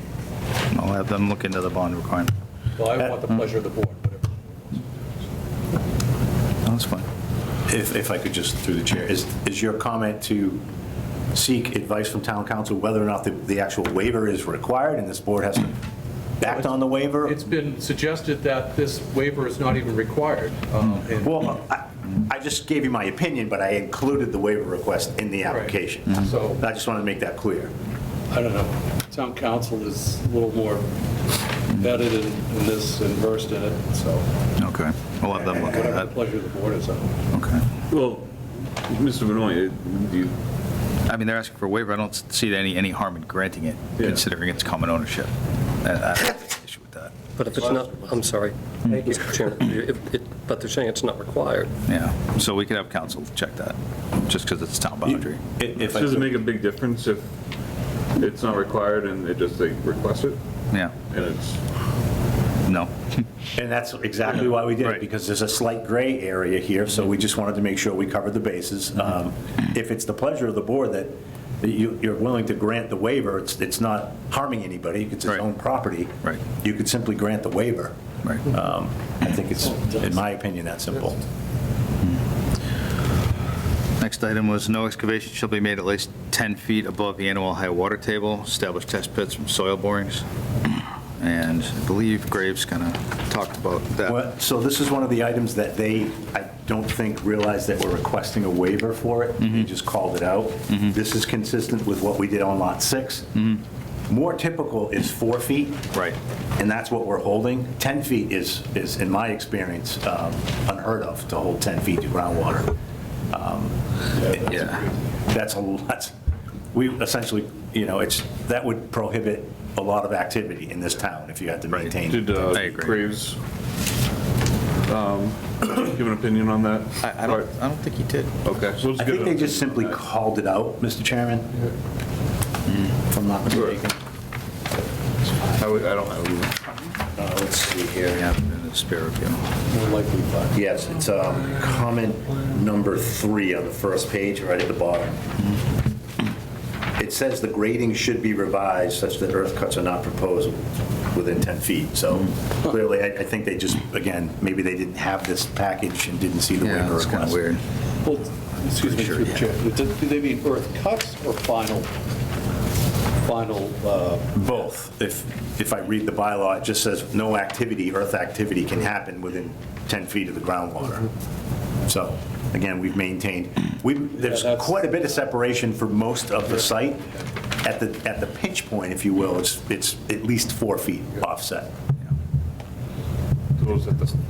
I'll have them look into the bond requirement. Well, I want the pleasure of the board, whatever. Oh, That's fine. If, if I could just, through the chair, is, is your comment to seek advice from town council whether or not the, the actual waiver is required and this board has backed on the waiver? It's been suggested that this waiver is not even required. um, and- Well, I, I just gave you my opinion, but I included the waiver request in the application. Right. Mhm. So- I just wanted to make that clear. I don't know, town council is a little more vetted in in this and versed in it, so Okay. I'll have them look at whatever that. the pleasure of the board is on. Okay. Well, Mr. Benoit, it- you- I mean, they're asking for a waiver. I don't see any, any harm in granting it, Yeah. considering it's common ownership. I I don't have an issue with that. But if it's not, I'm sorry, Mr. Chairman, if it- but they're saying it's not required. Yeah. So we could have council check that, just because it's town boundary. If I does it could- make a big difference if it's not required and they just, they request it? Yeah. And it's, No. And that's exactly why we did Right. it, because there's a slight gray area here, so we just wanted to make sure we covered the bases. Um, If it's the pleasure of the board that that you- you're willing to grant the waiver, it's it's not harming anybody, it's its Right. own property. Right. You could simply grant the waiver. Right. Um, I think it's, in my opinion, that simple. Next item was no excavation shall be made at least 10 feet above the annual high water table, establish test pits from soil borings. And I believe Graves kind of talked about that. Well, So this is one of the items that they, I don't think, realized that we're requesting a waiver for it. Mm-hmm. They just called it out. This is consistent with what we did on Lot 6. More typical is four feet. Mm-hmm. Right. And that's what we're holding. 10 feet is, is, in my experience, um, unheard of, to hold 10 feet to groundwater. Um, Yeah. That's a, that's, we essentially, you know, it's, that would prohibit a lot of activity in this town if you had to Right. maintain. did I uh, agree. Graves um, give an opinion on that? I I don't, I don't think he did. Okay. so let's I get think they an just simply opinion on called it out, Mr. Chairman, if I'm not mistaken. that. I would- I don't, I wouldn't- Uh, Let's see here. Yeah, in the spare review. More likely, but Yes, it's um, comment number three on the first page, right at the bottom. It says the grading should be revised such that earth cuts are not proposed within 10 feet. So Hmm. clearly, I I think they just, again, maybe they didn't have this package and didn't see the Yeah, waiver that's kind of request. weird. Well, excuse me, Sure, through the yeah. chair, do do they mean earth cuts or final, final, uh, Both. If, if I read the bylaw, it just says no activity, earth activity can happen within 10 feet of the groundwater. So, again, we've maintained, we, there's Yeah, that's- quite a bit of separation for most of the site. At the, at the pinch point, if you will, it's, it's at least four feet offset. what was it, the-